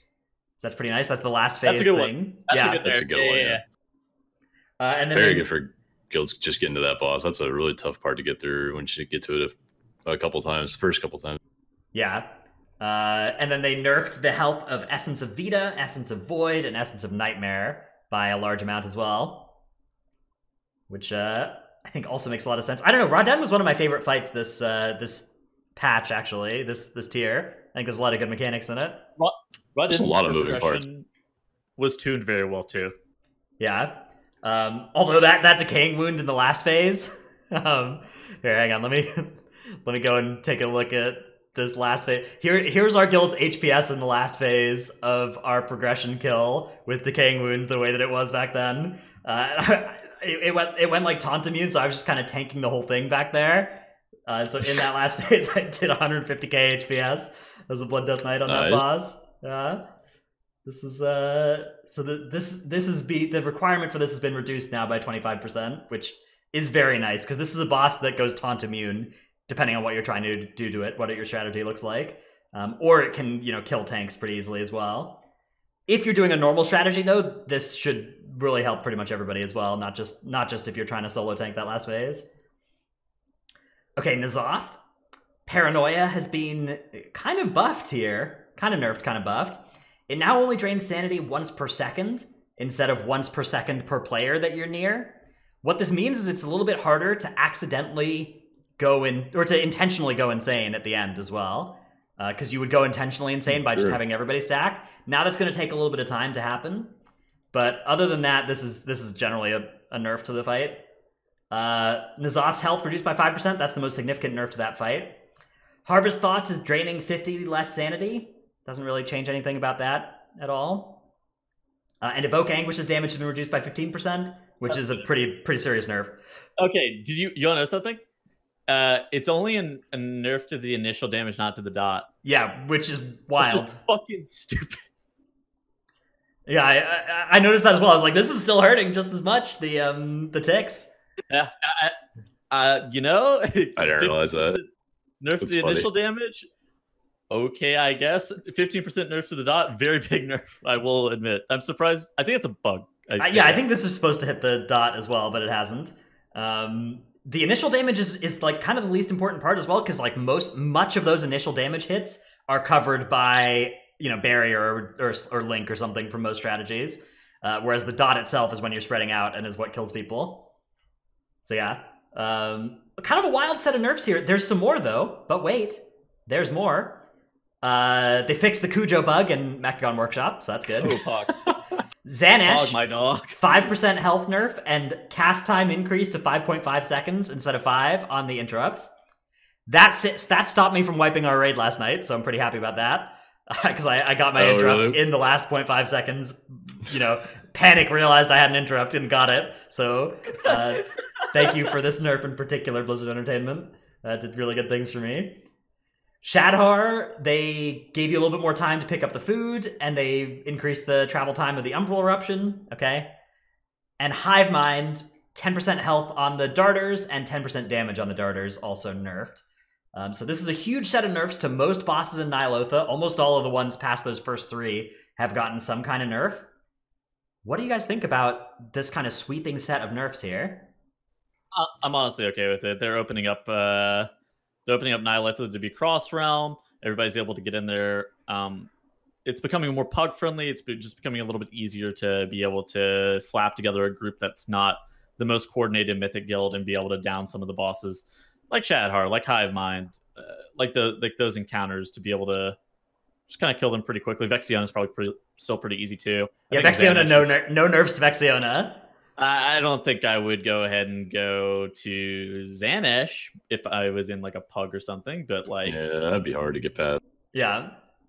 So that's pretty nice. That's the last phase That's a good one. thing. That's yeah. a good, That's a good Yeah, one, yeah, yeah. yeah. uh, and then Very they- good for guilds just getting to that boss. That's a really tough part to get through once you get to it a couple times, first couple times. Yeah. Uh, and then they nerfed the health of Essence of Vita, Essence of Void, and Essence of Nightmare by a large amount as well. Which uh, I think also makes a lot of sense. I don't know. Rodan was one of my favorite fights this uh, this patch actually. This this tier. I think there's a lot of good mechanics in it. There's a lot of moving parts. Was tuned very well too. Yeah. Um, although that that decaying wound in the last phase. um, here, hang on. Let me let me go and take a look at this last phase. Here, here's our guild's HPS in the last phase of our progression kill with decaying wounds, the way that it was back then. Uh, it, it, went it went like taunt immune, so I was just kind of tanking the whole thing back there. Uh, and so in that last phase, I did 150k HPS as a Blood Death Knight on Nice. that boss. Uh, this is uh, so the, this this is be the requirement for this has been reduced now by 25%, which is very nice because this is a boss that goes taunt immune depending on what you're trying to do to it, what your strategy looks like. Um, or it can, you know, kill tanks pretty easily as well. If you're doing a normal strategy though, this should really help pretty much everybody as well, not just not just if you're trying to solo tank that last phase. Okay, N'Zoth. Paranoia has been kind of buffed here. Kind of nerfed, kind of buffed. It now only drains sanity once per second instead of once per second per player that you're near. What this means is it's a little bit harder to accidentally go in or to intentionally go insane at the end as well. Uh, because you would go intentionally insane by just having everybody stack. Now that's going to take a little bit of time to happen. But other than that, this is this is generally a, a nerf to the fight. Uh, N'Zoth's health reduced by 5%. That's the most significant nerf to that fight. Harvest Thoughts is draining 50 less sanity. Doesn't really change anything about that at all. Uh, and Evoke Anguish's damage has been reduced by 15%, which is a pretty pretty serious nerf. Okay, did you you want to know something? Uh, it's only an, a nerf to the initial damage, not to the dot. Yeah, which is Which wild. is fucking stupid. Yeah, I, I, I noticed that as well. I was like, this is still hurting just as much. The um the ticks. Yeah, I, uh, you know, I didn't realize that. Nerf That's the funny. initial damage. Okay, I guess fifteen percent nerf to the dot. Very big nerf. I will admit. I'm surprised. I think it's a bug. Uh, yeah, I think this is supposed to hit the dot as well, but it hasn't. Um, the initial damage is, is like kind of the least important part as well, because like most much of those initial damage hits are covered by you know barrier or or, or link or something from most strategies, uh, whereas the dot itself is when you're spreading out and is what kills people. So yeah, um, kind of a wild set of nerfs here. There's some more though, but wait, there's more. Uh, they fixed the Cujo bug in Mechagon Workshop, so that's good. Xanesh, my dog. 5% health nerf and cast time increase to 5.5 seconds instead of 5 on the interrupts. That's it. That stopped me from wiping our raid last night, so I'm pretty happy about that. Because I, I got my Oh, interrupt really? in the last 0.5 seconds. You know, panic realized I had an interrupt and got it. So uh, thank you for this nerf in particular, Blizzard Entertainment. Uh, did really good things for me. Shadhar, they gave you a little bit more time to pick up the food, and they increased the travel time of the Umbral Eruption. Okay. And Hive Mind, 10% health on the darters and 10% damage on the darters, also nerfed. Um, so this is a huge set of nerfs to most bosses in Ny'alotha. Almost all of the ones past those first three have gotten some kind of nerf. What do you guys think about this kind of sweeping set of nerfs here? Uh, I'm honestly okay with it. They're opening up. Uh, they're opening up Ny'alotha to be cross realm. Everybody's able to get in there. Um, it's becoming more pug friendly. It's just becoming a little bit easier to be able to slap together a group that's not the most coordinated mythic guild and be able to down some of the bosses, like Shadhar, like Hive Mind, uh, like the like those encounters to be able to just kind of kill them pretty quickly. Vexion is probably pretty, still pretty easy too. I Yeah, Vexiona, no, is- ner- no nerfs to Vexiona. I I don't think I would go ahead and go to Xanesh if I was in like a pug or something, but like Yeah, that'd be hard to get past. Yeah.